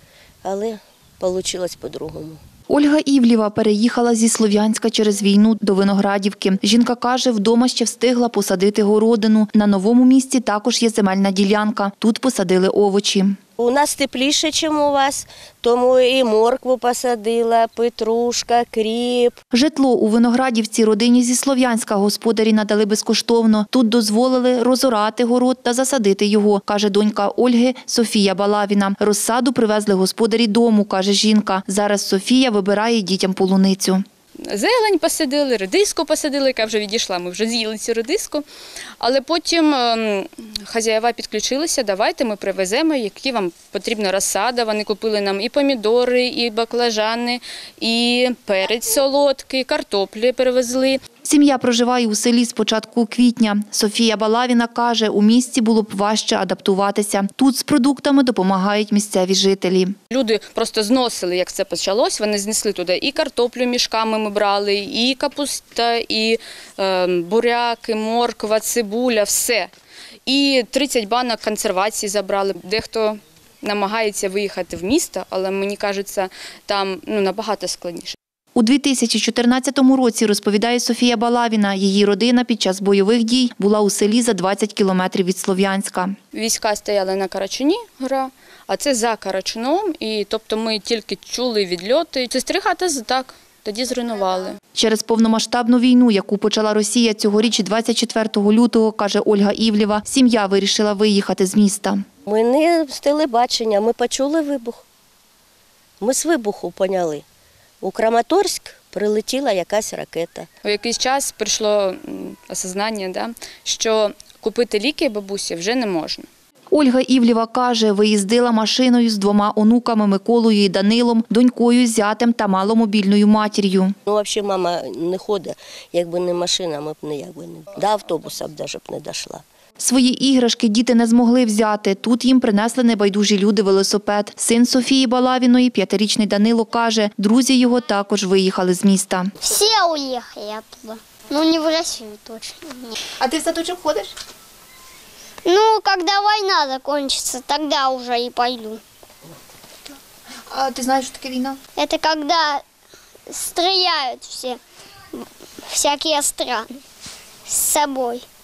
Але вийшло по-другому. Ольга Івлєва переїхала зі Слов'янська через війну до Виноградівки. Жінка каже, вдома ще встигла посадити городину. На новому місці також є земельна ділянка. Тут посадили овочі. У нас тепліше, ніж у вас, тому і моркву посадила, петрушка, кріп. Житло у Виноградівці родині зі Слов'янська господарі надали безкоштовно. Тут дозволили розорати город та засадити його, каже донька Ольги Софія Балавіна. Розсаду привезли господарі дому, каже жінка. Зараз Софія вибирає дітям полуницю. Зелень посадили, редиску посадили, яка вже відійшла. Ми вже з'їли цю редиску. Але потім ем, хазяєва підключилися, давайте ми привеземо, які вам потрібна розсада. Вони купили нам і помідори, і баклажани, і перець солодкий, картоплі перевезли. Сім'я проживає у селі з початку квітня. Софія Балавіна каже, у місті було б важче адаптуватися. Тут з продуктами допомагають місцеві жителі. Люди просто зносили, як це почалось. Вони знесли туди і картоплю мішками ми брали, і капуста, і е, буряк, і морква, цибуля, все. І 30 банок консервації забрали. Дехто намагається виїхати в місто, але мені кажеться, там ну, набагато складніше. У 2014 році, розповідає Софія Балавіна, її родина під час бойових дій була у селі за 20 кілометрів від Слов'янська. Війська стояли на Карачуні, гора, а це за Карачуном. І тобто ми тільки чули відльоти. Це стригати так, тоді зруйнували. Через повномасштабну війну, яку почала Росія цьогоріч 24 лютого, каже Ольга Івлєва, сім'я вирішила виїхати з міста. Ми не з телебачення, ми почули вибух. Ми з вибуху поняли. У Краматорськ прилетіла якась ракета. У якийсь час прийшло осознання, да, що купити ліки бабусі вже не можна. Ольга Івлєва каже, виїздила машиною з двома онуками Миколою і Данилом, донькою, зятем та маломобільною матір'ю. Ну, взагалі, мама не ходить, якби не машина, ми б ніяк би не до автобуса б навіть б не дійшла. Свої іграшки діти не змогли взяти. Тут їм принесли небайдужі люди велосипед. Син Софії Балавіної, п'ятирічний Данило, каже, друзі його також виїхали з міста. Все уехали оттуда. Ну, не в Россию точно. нет. А ти в садочок ходиш? Ну, когда война закончится, тогда уже и пойду. А ти знаєш, що таке війна? Это когда стреляют все, всякие страны с собой.